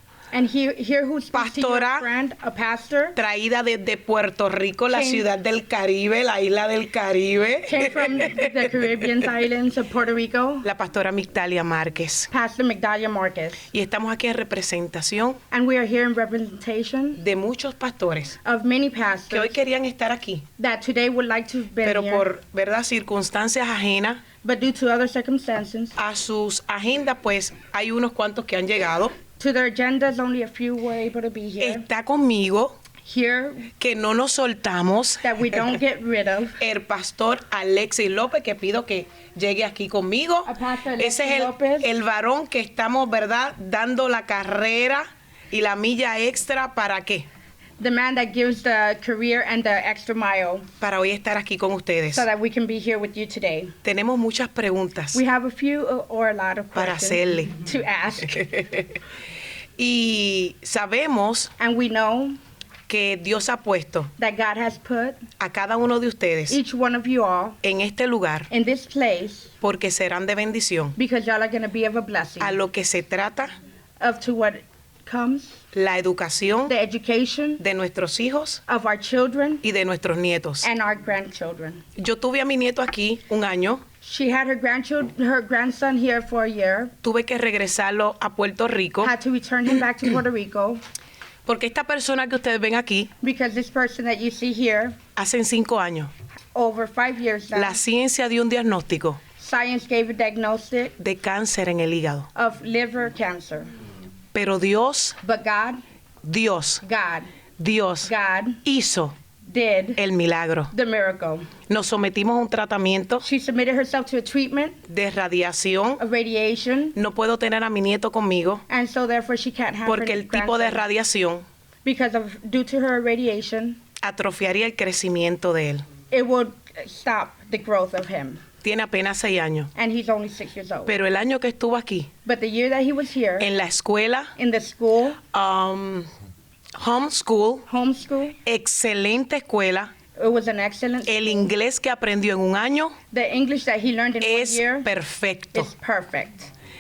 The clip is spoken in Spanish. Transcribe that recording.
And here, here who's speaks to you, Pastora. a friend, a pastor, traída desde Puerto Rico, la Sí. ciudad del Caribe, la isla del Caribe. came from the Caribbean islands of Puerto Rico, la pastora Migdalia Márquez. Pastor Migdalia Marcus. Y estamos aquí en representación And we are here in representation de muchos pastores of many que hoy pastors querían estar aquí, that today would like to have been pero here, por verdad circunstancias ajenas but due to other circumstances, a sus agendas, pues hay unos cuantos que han llegado. to their agendas, only a few were able to be here. Está conmigo Here, que no nos soltamos that we don't get rid of. el pastor Alexis López, que pido que llegue aquí conmigo. A pastor Ese Alexis es López. el, el varón que estamos, ¿verdad?, dando la carrera y la milla extra para qué? The man that gives the career and the extra mile Para hoy estar aquí con ustedes. so that we can be here with you today. Tenemos muchas preguntas. We have a few o- or a lot of Para questions hacerle. to ask. y sabemos And we know que Dios ha puesto that God has put a cada uno de ustedes each one of you all en este lugar in this place porque serán de bendición because y'all are going to be of a blessing a lo que se trata of to what comes, la educación the education de nuestros hijos of our children y de nuestros nietos. and our grandchildren. Yo tuve a mi nieto aquí un año, She had her grandchildren, her grandson here for a year. tuve que regresarlo a Puerto Rico Had to return him back to Puerto Rico porque esta persona que ustedes ven aquí because this person that you see here, hace cinco años over five years now, la ciencia dio un diagnóstico science gave a diagnosis de cáncer en el hígado, of liver cancer. pero Dios, But God, Dios, God, Dios God hizo did el milagro. the miracle. Nos sometimos a un tratamiento She submitted herself to a treatment de radiación. of radiation, No puedo tener a mi nieto conmigo and so therefore she can't have porque her el tipo de grandson radiación because of due to her radiation, atrofiaría el crecimiento de él. it would stop the growth of him. Tiene apenas seis años. And he's only six years old. Pero el año que estuvo aquí, But the year that he was here en la escuela, in the school, um, homeschool, homeschool, excelente escuela, it was an excellent. el inglés que aprendió en un año the English that he learned in one es year perfecto. is perfect.